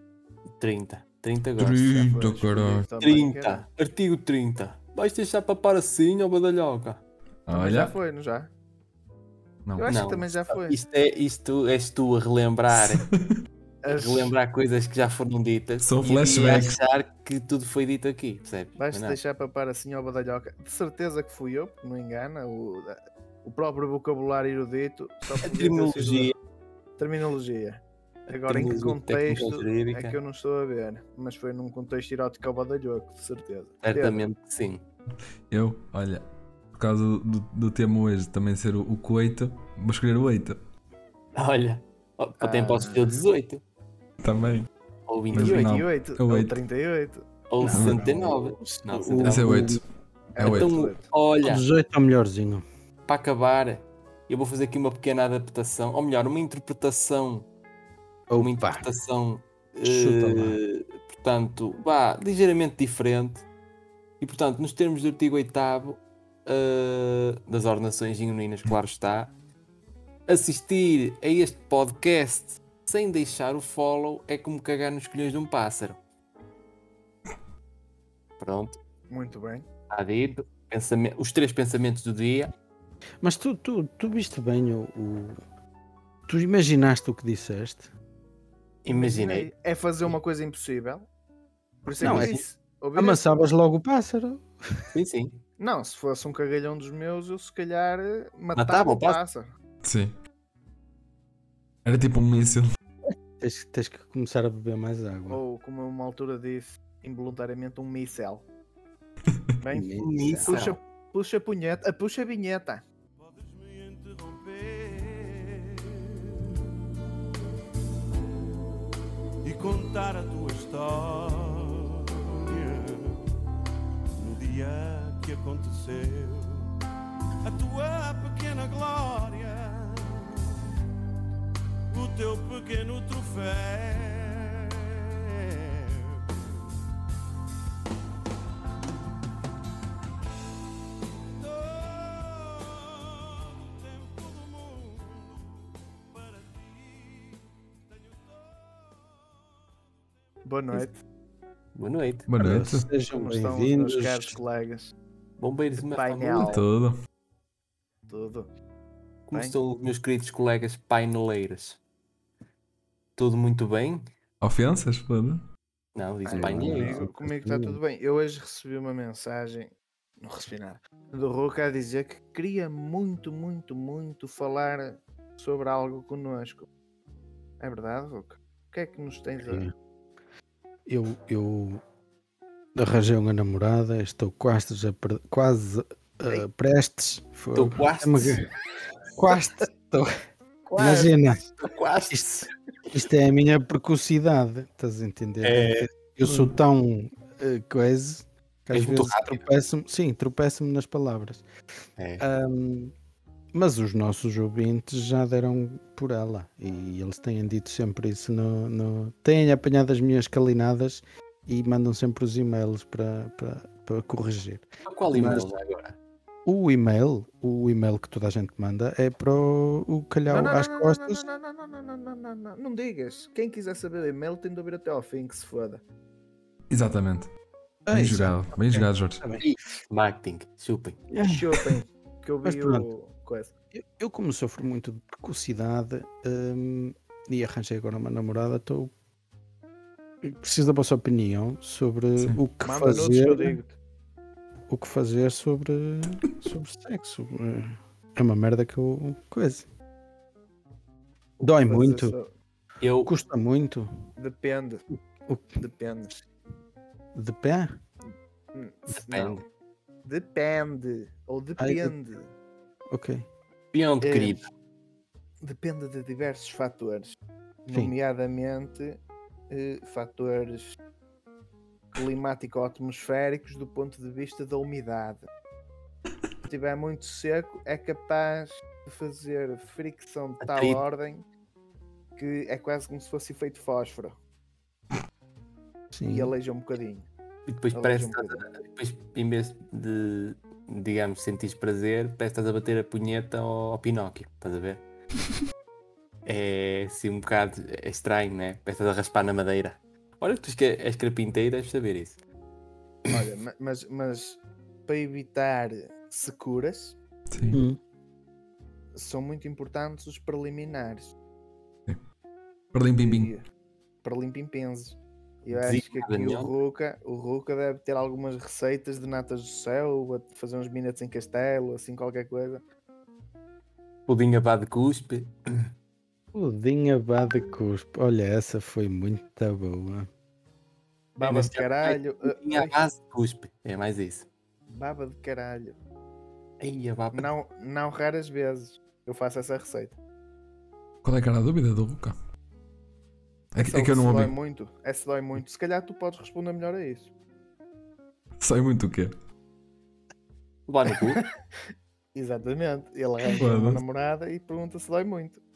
30. 30 agora. Pois, 30, por caralho. isso também, 30. caralho. Artigo 30. Vais deixar papar assim, ó badalhoca. Mas Já Ah, Olha. foi, não já? Não. Eu acho Não, que também já foi. Isto, é, isto és tu a relembrar, As- relembrar coisas que já foram ditas São e- flashbacks. e achar que tudo foi dito aqui, percebes? Vais-te Mas não. é? deixar papar assim ao badalhoca. De certeza que fui eu, porque não engana. O, o próprio vocabulário erudito. Só A podia ter terminologia, sido- Terminologia. Agora, em que terminologia contexto técnica, é que eu não estou a ver? Mas foi num contexto erótico ao badalhoco, de certeza. certamente que sim. Eu, olha, por causa do, do tema hoje também ser o, o coito, vou escolher o oito. Olha, oh, até Ah. posso ter 18, Também. ou Pedro, Mas 28, não. 28, é o ou oito. 38. ou Não, 69. Não, O- Esse é o o- 8. É o oito, oito. Então, oito. olha, 18 é o melhorzinho. para acabar, eu vou fazer aqui uma pequena adaptação, ou melhor, uma interpretação É uma Opa, interpretação eh, Chuta portanto, vá, ligeiramente diferente. E portanto, nos termos do artigo 8 das ordenações genuínas, claro está, assistir a este podcast sem deixar o follow é como cagar nos colhões de um pássaro. Pronto, Muito bem. está dito. Pensame- os três pensamentos do dia. mas tu, tu, tu viste bem o, o- Tu imaginaste o que disseste? Imaginei. É fazer uma coisa impossível. Por isso é Não, que é eu assim. disse. Ah, obedece. Amassavas logo o pássaro? Sim, sim. Não, se fosse um cagalhão dos meus, eu se calhar eh, matava, Matava o o pássaro. Sim. Era tipo um míssil. Tens, tens que começar a beber mais água. Ou, como eu uma altura disse, involuntariamente, um míssel. Bem, Ninguém- Isso. puxa, puxa a punheta, ah, puxa a vinheta. Podes me interromper e contar a tua história no dia que aconteceu a tua pequena glória, o teu pequeno troféu. todo o tempo do mundo Boa noite. Boa noite. Boa noite. Sejam Como estão os meus caros bem-vindos. colegas? Bombeiros de Painel. Mafamor. Tudo. Tudo. Como Bem. estão meus queridos colegas paineleiras? Tudo muito bem? Ofensas, foda. Não, diz Ah, paineleiros. comigo, comigo está tudo bem. Eu hoje recebi uma mensagem, não recebi nada, do Ruca a dizer que queria muito, muito, muito falar sobre algo connosco. É verdade, Ruca? O que é que nos tens a. Eu, eu arranjei uma namorada, estou quase a per- quase uh, prestes. Foi- Estou quase. Chama- Quase. Estou- Imagina, Estou quase. isto, isto é a minha precocidade, estás a entender? É. Eu sou tão uh, coisa que às És muito vezes rápido. tropeço-me, sim, tropeço-me nas palavras. É. Ahm, mas os nossos ouvintes já deram por ela e eles têm dito sempre isso. No, no- têm apanhado as minhas calinadas e mandam sempre os e-mails para, para, para corrigir. Qual e-mail Mas- já agora? O e-mail, o e-mail que toda a gente manda é para o, o calhau às costas. Hum. não, não, não, não, não, não, não, não, não digas. Quem quiser saber o e-mail tem de ouvir até ao fim, que se foda. Exatamente. Ah, Bem isso. jogado. Bem jogado, Jorge. Marketing. Chupem. Ah. Chupem, que eu Mas vi o. pronto. Coisa. Eu, eu como sofro muito de precocidade hum, e arranjei agora uma namorada, estou. Preciso da vossa opinião sobre Sim. o que Manda-nos um que eu fazer, digo-te. o que fazer sobre, sobre sexo. É- É uma merda que eu. coisa. O que Dói fazer muito. sobre- Eu, Custa muito. Depende. O- Depende. De pé? Hum, não. Depende. Depende. Ou depende. Ok. Piante, É. querido. Depende de diversos fatores. Sim. Nomeadamente eh, fatores climático-atmosféricos do ponto de vista da umidade. Se estiver muito seco, é capaz de fazer fricção de tal Atrito. ordem que é quase como se fosse efeito fósforo Sim. e aleija um bocadinho. E depois Aleija parece um que estás a- bocadinho. depois, em vez de, digamos, sentires prazer, parece que estás a bater a punheta ao, ao Pinóquio, estás a ver? é assim um bocado é estranho, né? Parece que estás a raspar na madeira. Olha, tu és que és carpinteiro, deves saber isso. Olha, ma- mas, mas para evitar securas, Sim. Hum. são muito importantes os preliminares. Perlim Bim Bim. E- Para limpimpenses. Eu acho que aqui o Designadamente. Ruca, o Ruca deve ter algumas receitas de natas do céu, a fazer uns minutos em castelo, assim qualquer coisa. Pudim a pá de cuspe. Pudim abada cuspe. Olha, essa foi muito boa. Baba mas de já- caralho. ah, Pudim à ai, base de cuspe. É mais isso. Baba de caralho. Ei, a baba. Não, não raras vezes eu faço essa receita. Qual é que era a dúvida do Luca? É, que- é que eu não Essa dói ouvi. muito. Essa dói muito. Se calhar tu podes responder melhor a isso. Sei muito o quê? Levar no cu. Exatamente. Ele arranja uma Foda-se. namorada e pergunta se dói muito.